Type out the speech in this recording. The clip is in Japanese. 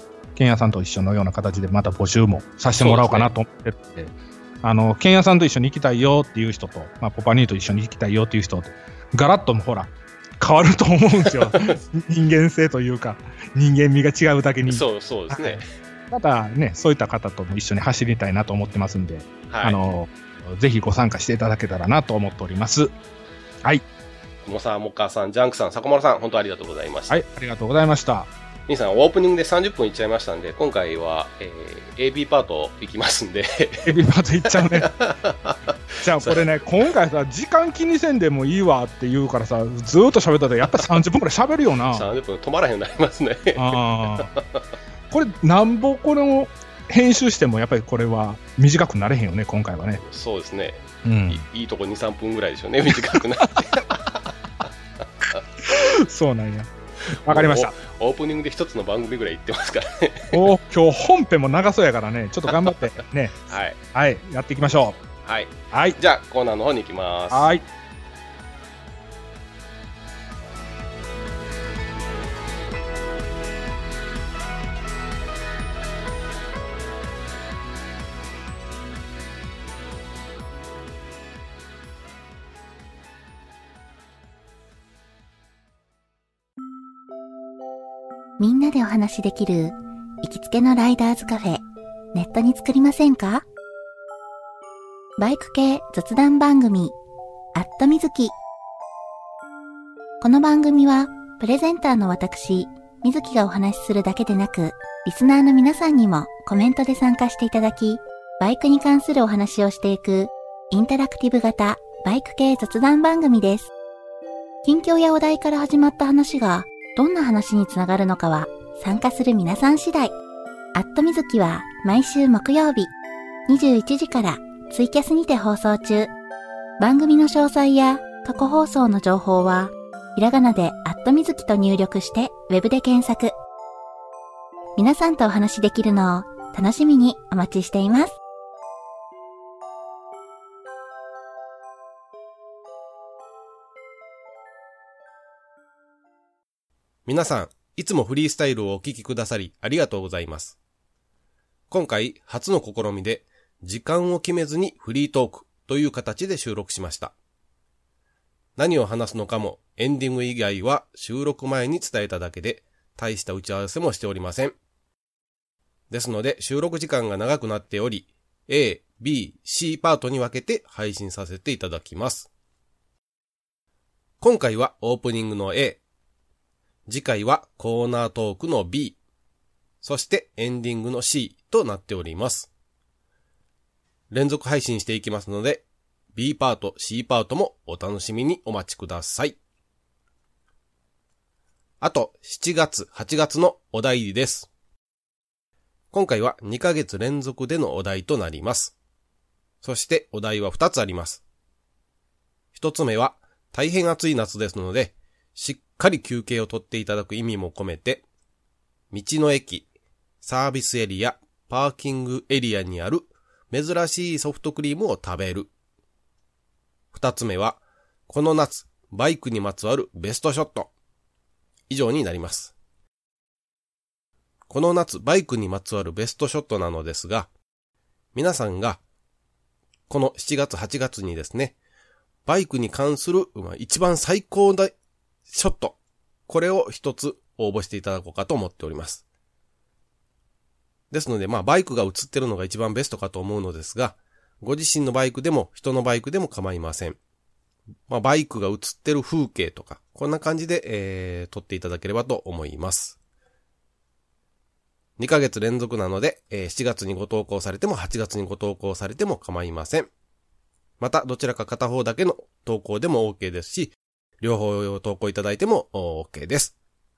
ケンヤさんと一緒のような形でまた募集もさせてもらおうかなと思ってるんで、あの、ケンヤさんと一緒に行きたいよっていう人と、まあ、ポパニーと一緒に行きたいよっていう人と、ガラッともほら、変わると思うんで すよ。人間性というか、人間味が違うだけに。そうそうですねただね、そういった方とも一緒に走りたいなと思ってますんで、はいあの、ぜひご参加していただけたらなと思っております。モサモカさんジャンクさん坂丸さん本当ありがとうございました、はい、ありがとうございま した。兄さんオープニングで30分いっちゃいましたんで今回は、えー AB パートいきますんでエビパートいっちゃ うね。じゃあこれね、今回さ、時間気にせんでもいいわって言うからさ、ずーっと喋ったら、やっぱ30分くらい喋るよ な。あ30分止まらへんようになりますね あーこれ、なんぼこれも編集しても、やっぱりこれは短くなれへんよね、今回はね。そうですねうん、いいいとこ23分ぐらいでしょうね 短くなそうなんや。わかりました。オープニングで一つの番組ぐらい行ってますからねお今日本編も長そうやからね、ちょっと頑張ってね、はい、はい、やっていきましょはい、う。はい。じゃあコーナーの方に行きますはい。みんなでお話しできる行きつけのライダーズカフェネットに作りませんかバイク系雑談番組アットみずきこの番組はプレゼンターの私みずきがお話しするだけでなくリスナーの皆さんにもコメントで参加していただきバイクに関するお話をしていくインタラクティブ型バイク系雑談番組です。近況やお題から始まった話がどんな話につながるのかは参加する皆さん次第。アットみずきは毎週木曜日21時からツイキャスにて放送中。番組の詳細や過去放送の情報はひらがなでアットみずきと入力してウェブで検索。皆さんとお話しできるのを楽しみにお待ちしています。皆さん、いつもフリースタイルをお聞きくださりありがとうございます。今回、初の試みで、時間を決めずにフリートークという形で収録しました。何を話すのかも、エンディング以外は収録前に伝えただけで、大した打ち合わせもしておりません。ですので、収録時間が長くなっており、A、B、C パートに分けて配信させていただきます。今回はオープニングの A、次回はコーナートークの B、そしてエンディングの C となっております。連続配信していきますので、B パート、C パートもお楽しみにお待ちください。あと、7月、8月のお題です。今回は2ヶ月連続でのお題となります。そしてお題は2つあります。1つ目は、大変暑い夏ですので、しっかり休憩をとっていただく意味も込めて、道の駅、サービスエリア、パーキングエリアにある珍しいソフトクリームを食べる。二つ目は、この夏、バイクにまつわるベストショット。以上になります。この夏、バイクにまつわるベストショットなのですが、皆さんが、この7月8月にですね、バイクに関するまあ一番最高だショット。これを一つ応募していただこうかと思っております。ですので、まあ、バイクが映ってるのが一番ベストかと思うのですが、ご自身のバイクでも、人のバイクでも構いません。まあ、バイクが映ってる風景とか、こんな感じで、えー、撮っていただければと思います。2ヶ月連続なので、えー7月にご投稿されても8月にご投稿されても構いません。また、どちらか片方だけの投稿でも OK ですし、両方投稿いただいてもお OK です。